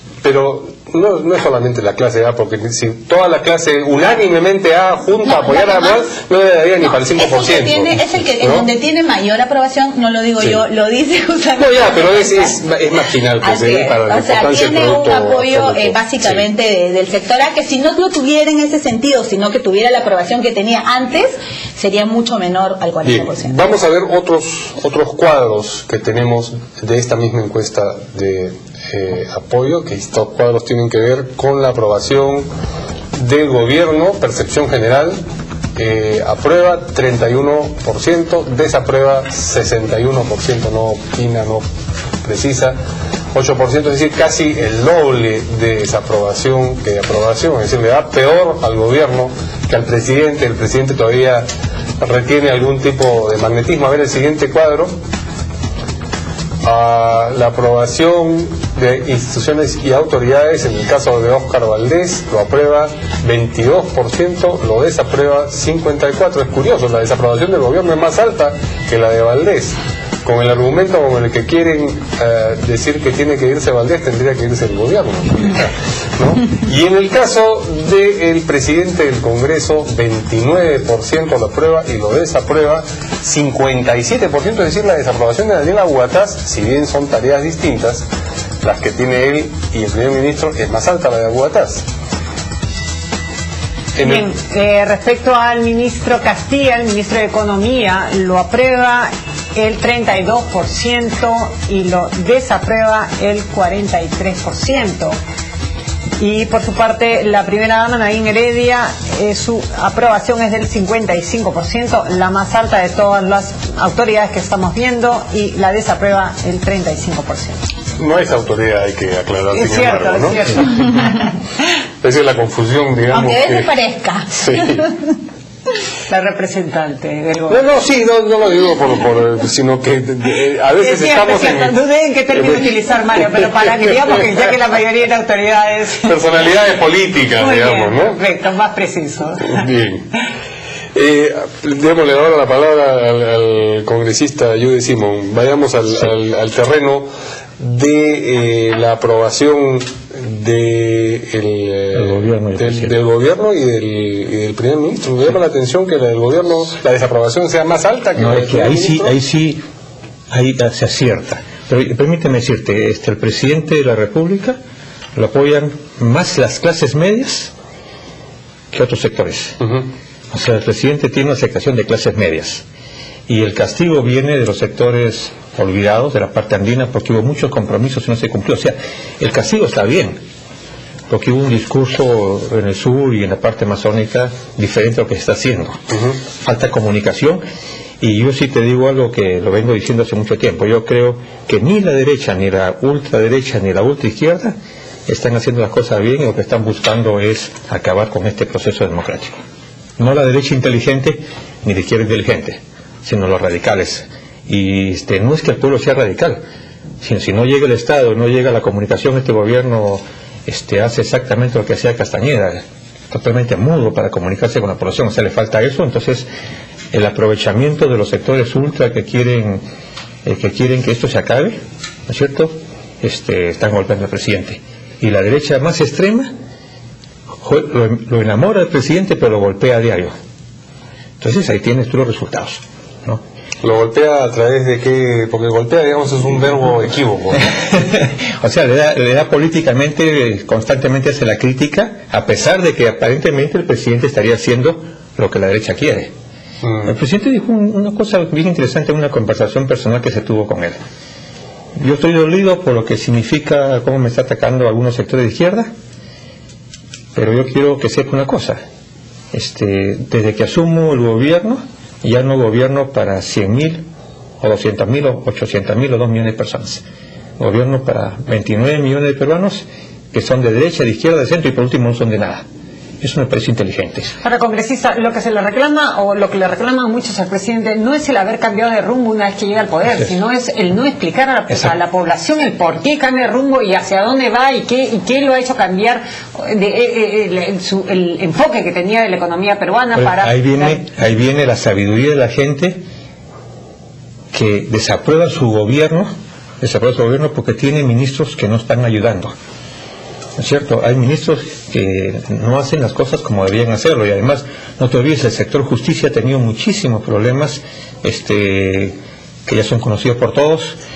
pero no, no es solamente la clase A, porque si toda la clase unánimemente A junta a apoyar a Anual, no le daría ni para el 5%. Es el que, tiene, es el que donde tiene mayor aprobación, no lo digo yo, lo dice justamente. No, ya, pero es, es, es marginal, pues, eh, para la o sea, tiene un apoyo eh, básicamente del sector A, que si no lo tuviera en ese sentido, sino que tuviera la aprobación que tenía antes, sería mucho menor al 40%. vamos a ver otros, otros cuadros que tenemos de esta misma encuesta de eh, apoyo, que estos cuadros tienen que ver con la aprobación del gobierno, percepción general, eh, aprueba 31%, desaprueba 61%, no opina, no precisa, 8%, es decir, casi el doble de desaprobación que de aprobación, es decir, le da peor al gobierno que al presidente, el presidente todavía retiene algún tipo de magnetismo. A ver el siguiente cuadro a la aprobación de instituciones y autoridades, en el caso de Óscar Valdés, lo aprueba 22%, lo desaprueba 54%. Es curioso, la desaprobación del gobierno es más alta que la de Valdés con el argumento con el que quieren eh, decir que tiene que irse Valdés, tendría que irse el gobierno. Y en el caso del presidente del Congreso, 29% lo aprueba y lo desaprueba, 57%, es decir, la desaprobación de Daniel Aguataz, si bien son tareas distintas, las que tiene él y el primer ministro, es más alta la de Aguataz. Bien, eh, respecto al ministro Castilla, el ministro de Economía, lo aprueba el 32% y lo desaprueba el 43%. Y por su parte, la primera dama, Nadine Heredia, eh, su aprobación es del 55%, la más alta de todas las autoridades que estamos viendo, y la desaprueba el 35%. No es autoridad, hay que aclarar. Es cierto, es cierto. Esa es la confusión, digamos. Aunque que... parezca. Sí. La representante del gobierno. No, no, sí, no, no lo digo por, por sino que a veces estamos en... Dudé en qué término utilizar, Mario, pero para que digamos que ya que la mayoría de autoridades... Personalidades políticas, digamos, ¿no? Perfecto, más preciso. Bien. Eh, démosle ahora la palabra al, congresista Judy Simon. Vayamos al, al, terreno de eh, la aprobación de el, gobierno del, gobierno y del, primer ministro. Me llama la atención que la del gobierno, la desaprobación sea más alta que no, la del que ahí sí, ahí sí, ahí se acierta. Pero permíteme decirte, este, el presidente de la República lo apoyan más las clases medias que otros sectores. O sea, el presidente tiene una aceptación de clases medias. Y el castigo viene de los sectores olvidados, de la parte andina, porque hubo muchos compromisos y no se cumplió. O sea, el castigo está bien, porque hubo un discurso en el sur y en la parte amazónica diferente a lo que se está haciendo. Falta comunicación. Y yo sí te digo algo que lo vengo diciendo hace mucho tiempo. Yo creo que ni la derecha, ni la ultraderecha, ni la ultraizquierda están haciendo las cosas bien y lo que están buscando es acabar con este proceso democrático. No la derecha inteligente ni la izquierda inteligente, sino los radicales. Y este, no es que el pueblo sea radical, Si, si no llega el Estado, no llega la comunicación, este gobierno este, hace exactamente lo que hacía Castañeda, totalmente mudo para comunicarse con la población, o sea, le falta eso, entonces el aprovechamiento de los sectores ultra que quieren, eh, que quieren que esto se acabe, ¿no es cierto?, este, están golpeando al presidente. Y la derecha más extrema lo, lo enamora al presidente, pero lo golpea a diario. Entonces ahí tienes tú los resultados, ¿no? ¿Lo golpea a través de qué? Porque golpea, digamos, es un verbo equívoco. o sea, le da, le da políticamente, constantemente hace la crítica, a pesar de que aparentemente el presidente estaría haciendo lo que la derecha quiere. Mm. El presidente dijo un- una cosa bien interesante en una conversación personal que se tuvo con él. Yo estoy dolido por lo que significa cómo me está atacando algunos sectores de izquierda, pero yo quiero que sepa una cosa. Este, desde que asumo el gobierno, ya no gobierno para 100.000 o 200.000 o 800.000 o 2 millones de personas. Gobierno para 29 millones de peruanos que son de derecha, de izquierda, de centro y por último no son de nada. Eso me parece inteligente. Para congresista, lo que se le reclama o lo que le reclaman muchos al presidente no es el haber cambiado de rumbo una vez que llega al poder, es. sino es el no explicar a la, a Exacto. la población el por qué cambia de rumbo y hacia dónde va y qué, y qué lo ha hecho cambiar de, eh, eh, el, el- su- el enfoque que tenía de la economía peruana Pues para... ahí viene ahí viene la sabiduría de la gente que desaprueba su gobierno desaprueba su gobierno porque tiene ministros que no están ayudando ¿No es cierto hay ministros que no hacen las cosas como debían hacerlo y además no te olvides el sector justicia ha tenido muchísimos problemas este que ya son conocidos por todos